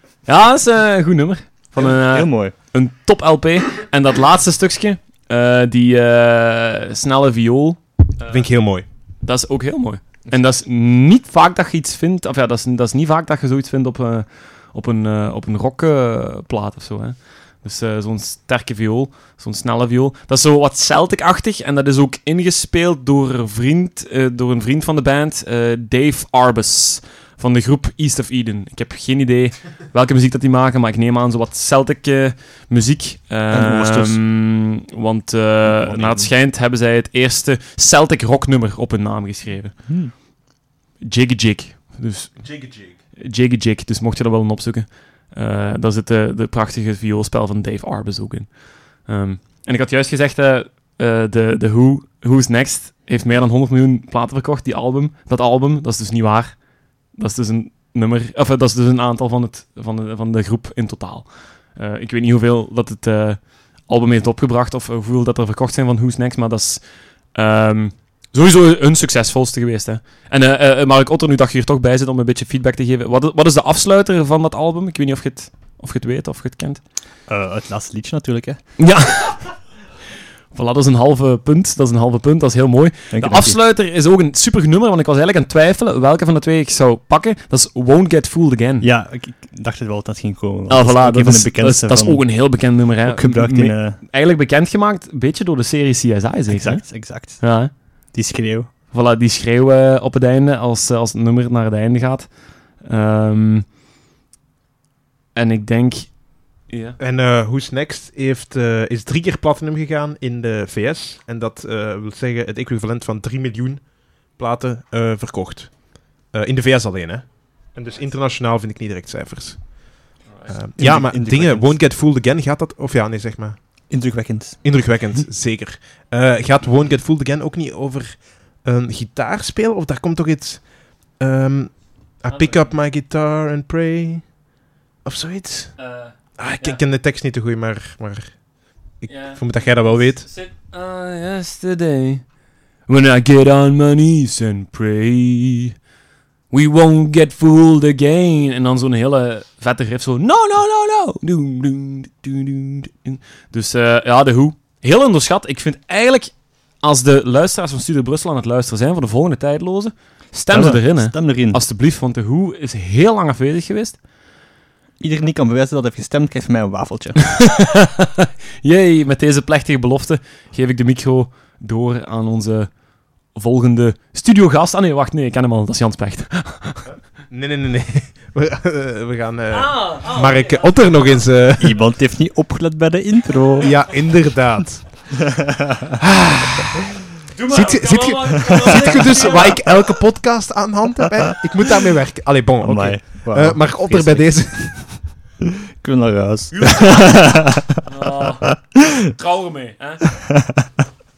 Ja, dat is eh, een goed nummer. Van een, eh, Heel mooi. een top LP. En dat laatste stukje, eh, die eh, snelle viool, Eh. Vind ik heel mooi. dat is ook heel mooi. En dat is niet vaak dat je iets vindt, of ja, dat is, dat is niet vaak dat je zoiets vindt op, eh, op een, eh, op een rockplaat of zo. Hè. Dus eh, zo'n sterke viool, zo'n snelle viool. Dat is zo wat Celtic-achtig en dat is ook ingespeeld door een vriend, eh, door een vriend van de band, eh, Dave Arbus. Van de groep East of Eden. Ik heb geen idee welke muziek dat die maken, maar ik neem aan zo wat Celtic eh, muziek. En worstels. Ehm, want eh naar het schijnt hebben zij het eerste Celtic rocknummer op hun naam geschreven. Jiggy Jig. Dus Jiggy Jig. Dus mocht je dat wel een opzoeken. Eh, daar zit de, de prachtige vioolspel van Dave Arbus ook in. Ehm, en ik had juist gezegd, eh, eh, de, de Who, Who's Next heeft meer dan 100 miljoen platen verkocht, die album. Dat album, dat is dus niet waar. Dat is dus een nummer, of eh, dat is dus een aantal van, het, van, de, van de groep in totaal. Eh, ik weet niet hoeveel dat het eh, album heeft opgebracht, of hoeveel dat er verkocht zijn van Who's Next, maar dat is ehm, sowieso hun succesvolste geweest. Hè. En eh, eh, Mark Otter, nu dat je hier toch bij zit om een beetje feedback te geven, wat, wat is de afsluiter van dat album? Ik weet niet of je het, of je het weet, of je het kent. Eh, het laatste liedje natuurlijk, hè. Ja. Voilà, dat is een halve punt. Dat is een halve punt. Dat is heel mooi. Dank de je, dank je. afsluiter is ook een super nummer, want ik was eigenlijk aan het twijfelen welke van de twee ik zou pakken. Dat is Won't Get Fooled Again. Ja, ik, ik dacht het wel dat dat ging komen. Ah, voilà, ook dat, een van de is, dat, is, bekendste dat is van- ook een heel bekend nummer. Hè. ook gebruikt in... Me- eh, Eigenlijk bekendgemaakt, een beetje door de serie CSI, zeker. exact, exact. hè? Ja, hè. Die schreeuw. Voilà, die schreeuwen op het einde als, eh, als het nummer naar het einde gaat. Ehm, en ik denk... Ja. En eh Who's Next heeft, eh, is drie keer platinum gegaan in de VS. En dat eh, wil zeggen het equivalent van 3 miljoen platen eh, verkocht. Eh, in de VS alleen, hè. En dus internationaal vind ik niet direct cijfers. Eh, ja, Indruk- maar dingen, indrukwekkend. Won't Get Fooled Again gaat dat... Of ja, nee, zeg maar. Indrukwekkend. Indrukwekkend, zeker. Eh, gaat Won't Get Fooled Again ook niet over een gitaar spelen? Of daar komt toch iets... ehm, I pick up my guitar and pray... Of zoiets? Ah, ik Ja. ik ken de tekst niet te goed, maar, maar ik Ja. vermoed dat jij dat wel weet. Sit on Ah, yesterday. When I get on my knees and pray. We won't get fooled again. En dan zo'n hele vette riff zo. No, no, no, no. Doem, doem, doem, doem, doem. Dus eh, ja, de hoe. Heel onderschat. Ik vind eigenlijk, als de luisteraars van Studio Brussel aan het luisteren zijn voor de volgende tijdloze, stem ze Ja, erin, hè. Stem erin. Als Alsjeblieft, want de hoe is heel lang afwezig geweest. iedereen die kan bewijzen dat hij heeft gestemd, krijgt van mij een wafeltje. Jee, met deze plechtige belofte geef ik de micro door aan onze volgende studiogast. Ah nee, wacht, nee, ik ken hem al, dat is Jans Pecht. Nee, nee, nee, nee. We, eh, we gaan eh, Ah, Mark Otter nog eens... eh, Iemand heeft niet opgelet bij de intro. ja, inderdaad. Ziet je- ziet je- Ziet je dus waar ik elke podcast aan hand heb? hè? Ik moet daarmee werken. Allee, bon, oké. Amai. Wauw. Eh, Mark Otter bij deze. Kunnen we naar huis. Ah, Trouw ermee, hè?